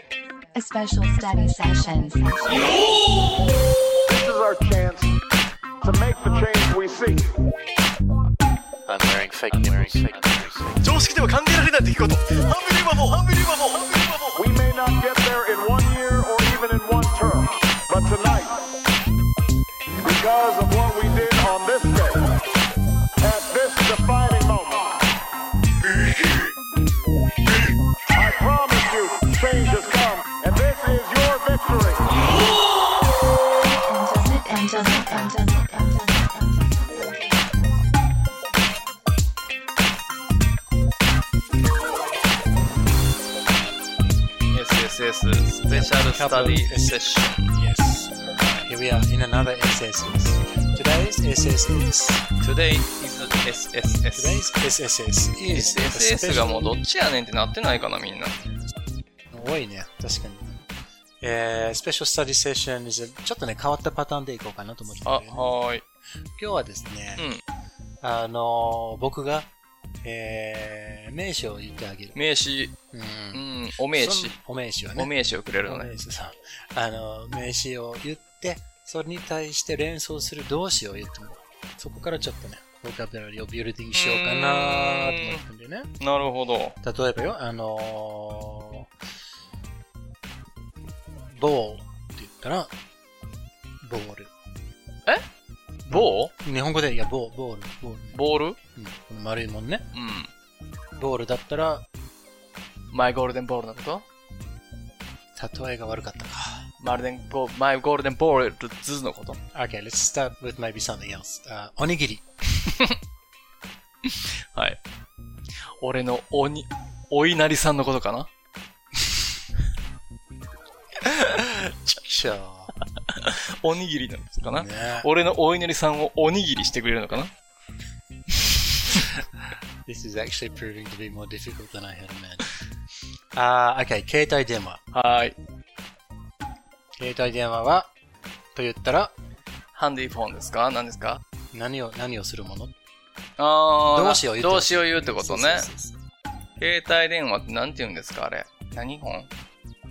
A special study session. This is our chance to make the change we seek. I'm wearing fake nipples. I'm 常識では考えられない出来事ハンビリーバボーハンビリーバボーハンビリーバボー We may not get there in one year or even in one term, but tonight, because of what we did on this day, at this defining moment, I promise you, change has come, and this is your victory. Smith and Donaka. Yes, yes, yes. uh, Special Couple study of- session. Yes. Here we are in another SSS. Today's SSS. Today is SSS. Today's SSS is a SSS がもうど special. っちやねんってなってないかな、みんな。多いね、確かに。えー、スペシャルスタディセッション is a- ちょっとね、変わったパターンでいこうかなと思ってあ、たんだよねはーい。今日はですね、うん。あのー、僕が、えー、名詞を言ってあげる。名詞、う。うんん、お名そ詞の。お名詞はね。お名詞をくれるの名ね。詞さんあの、名詞を言って、それに対して連想する動詞を言ってもらう。そこからちょっとね、ボキャブラリーをビルディングしようかなと思ったんでね。なるほど。例えばよ、あのー、ボールって言ったら、ボール。棒日本語で、いや、ボーボール、ボールね、ボールうん。うんこの丸いもんね。ボールだったら、マイゴールデンボールのこと例えが悪かったか。マルデンボマイゴールデンボールズのこと Okay, let's start with maybe something else.、あおにぎり。はい。俺のおに、お稲荷さんのことかなちょおにぎりのことかな、ねえ俺のお稲荷さんをおにぎりしてくれるのかな This is actually proving to be more difficult than I had imagined. ああ、OK、携帯電話。はーい。携帯電話は、と言ったら、ハンディフォンですか何ですか何を、何をするものあー動詞を言って動詞を言うってことね。そうそうそうそう携帯電話って何て言うんですかあれ。何本